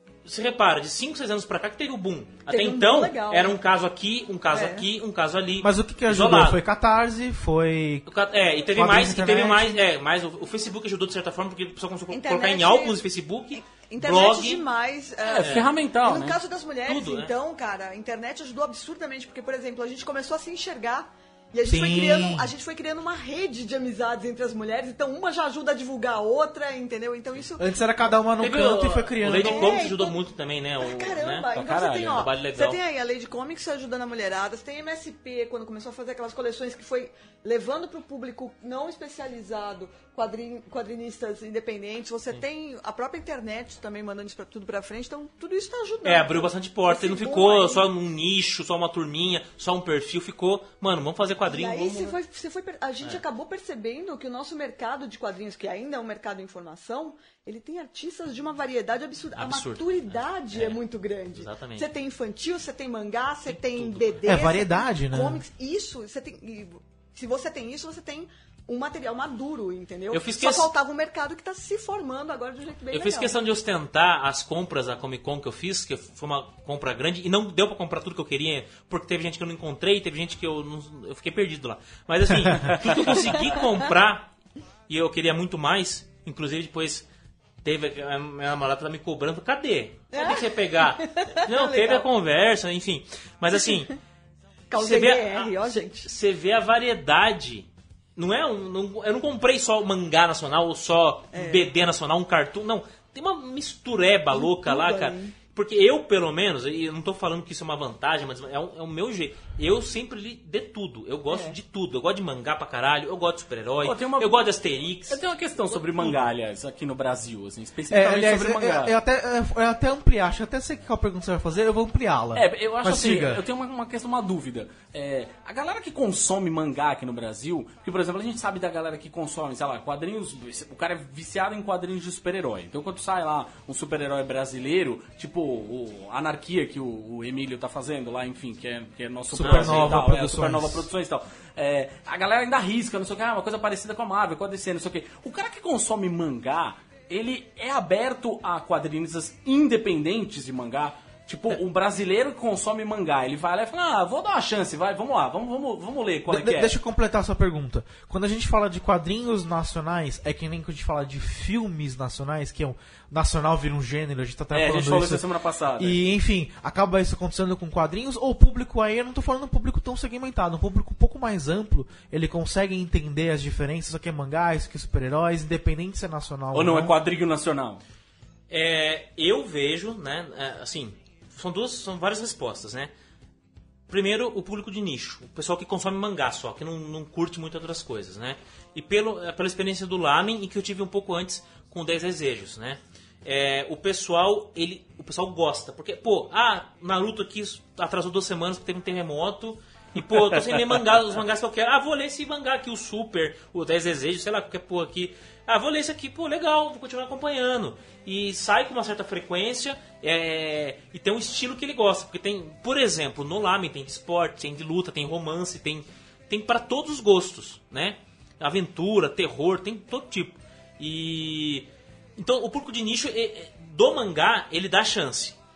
Você repara, de 5, 6 anos pra cá que teve o boom. Até Teve um então, boom legal, era né? um caso aqui, um caso É. aqui, um caso ali. Mas o que, que ajudou? isolado. Foi catarse, foi. É, e teve mais, e teve internet. mais, é, mais o, o Facebook ajudou de certa forma, porque o pessoal começou a Internet- colocar em álbuns Facebook, Internet blog. demais. É, ferramental, E no né? caso das mulheres, Tudo, né? então, cara, a internet ajudou absurdamente, porque, por exemplo, a gente começou a se enxergar e a gente, foi criando, a gente foi criando uma rede de amizades entre as mulheres, então uma já ajuda a divulgar a outra, entendeu? Então isso. Antes era cada uma no Teve canto o, e foi criando. O Lady É, Comics ajudou então- muito também, né? O, Caramba, né? então caralho, você tem, um ó, trabalho você tem aí a Lady Comics ajudando a mulherada, você tem MSP quando começou a fazer aquelas coleções que foi levando para o público não especializado, quadrin, quadrinistas independentes, você tem a própria internet também mandando isso pra, tudo pra frente, então tudo isso tá ajudando. É, abriu bastante porta. E não ficou aí. só num nicho, só uma turminha, só um perfil. Ficou, mano, vamos fazer E quadrinho. aí vamos... você foi, você foi a É. gente acabou percebendo que o nosso mercado de quadrinhos, que ainda é um mercado de informação, ele tem artistas de uma variedade absurda. Absurdo. A maturidade é, É. muito grande. Exatamente. Você tem infantil, você tem mangá, você tem tudo. BD. É, variedade, tem né? Comics, isso, você tem. e se você tem isso, você tem um material maduro, entendeu? Eu fiz Só que- faltava um mercado que tá se formando agora de um jeito bem Eu fiz questão de ostentar as compras da Comic Con que eu fiz, que foi uma compra grande, e não deu pra comprar tudo que eu queria, porque teve gente que eu não encontrei, teve gente que eu não, eu fiquei perdido lá. Mas assim, tudo que eu consegui comprar, e eu queria muito mais, inclusive depois teve a minha namorada tá me cobrando, cadê? Cadê que você pegar? Não, teve a conversa, enfim. Mas assim, você vê BR, ó, gente. você vê a variedade. Não é um. não- eu não comprei só mangá nacional ou só É. um BD nacional, um cartoon. Não. Tem uma mistureba louca tudo lá, aí. cara. Porque eu, pelo menos, e eu não tô falando que isso é uma vantagem, mas é o, é o meu jeito. Eu sempre li de tudo. Eu gosto É. de tudo. Eu gosto de mangá pra caralho, eu gosto de super-herói, tem uma- eu gosto de Asterix. Eu tenho uma questão sobre mangá, aliás, aqui no Brasil, assim, É, especificamente aliás, sobre mangá. eu- eu até, eu- eu até ampliar, acho que até sei qual pergunta você vai fazer, eu vou ampliá-la. É, eu acho Mas assim, siga. eu tenho uma, uma questão, uma dúvida. É, a galera que consome mangá aqui no Brasil, que por exemplo, a gente sabe da galera que consome, sei lá, quadrinhos, o cara é viciado em quadrinhos de super-herói. Então quando sai lá um super-herói brasileiro, tipo o Anarquia que o, o Emílio tá fazendo lá, enfim, que é, que é nosso Supernova e tal, Produções. É, Supernova Produções e tal. É, a galera ainda arrisca, não sei o que, ah, uma coisa parecida com a Marvel, com a DC, não sei o que. O cara que consome mangá, ele é aberto a quadrinistas independentes de mangá. Tipo, um brasileiro que consome mangá, ele vai lá e fala, ah, vou dar uma chance, vai, vamos lá, vamos, vamos, vamos ler qual é De- que é. Deixa eu completar a sua pergunta. Quando a gente fala de quadrinhos nacionais, é que nem quando a gente fala de filmes nacionais, que é um nacional vira um gênero, a gente tá até É, a falando gente falou isso. isso semana passada. E, enfim, acaba isso acontecendo com quadrinhos, ou o público aí, eu não tô falando um público tão segmentado, um público um pouco mais amplo, ele consegue entender as diferenças, isso aqui é mangá, isso aqui é super-heróis, independente se é nacional Ou não, é quadrinho nacional? É, eu vejo, né, é, assim, são duas, são várias respostas, né? Primeiro, o público de nicho, o pessoal que consome mangá só, que não, não curte muito outras coisas, né? E pelo, é, pela experiência do Lamen, e que eu tive um pouco antes com 10 desejos, né? É, o pessoal, ele, o pessoal gosta, porque, pô, ah, Naruto aqui atrasou duas semanas porque teve um terremoto, e, pô, tô sem ler mangá, os mangás que eu quero. Ah, vou ler esse mangá aqui, o Super, o 10 Desejos, sei lá, qualquer porra aqui. Ah, vou ler esse aqui, pô, legal, vou continuar acompanhando. E sai com uma certa frequência é, e tem um estilo que ele gosta. Porque tem, por exemplo, no Lamen tem de esporte, tem de luta, tem romance, tem, tem para todos os gostos, né? Aventura, terror, tem todo tipo. E. Então, o público de nicho do mangá, ele dá chance.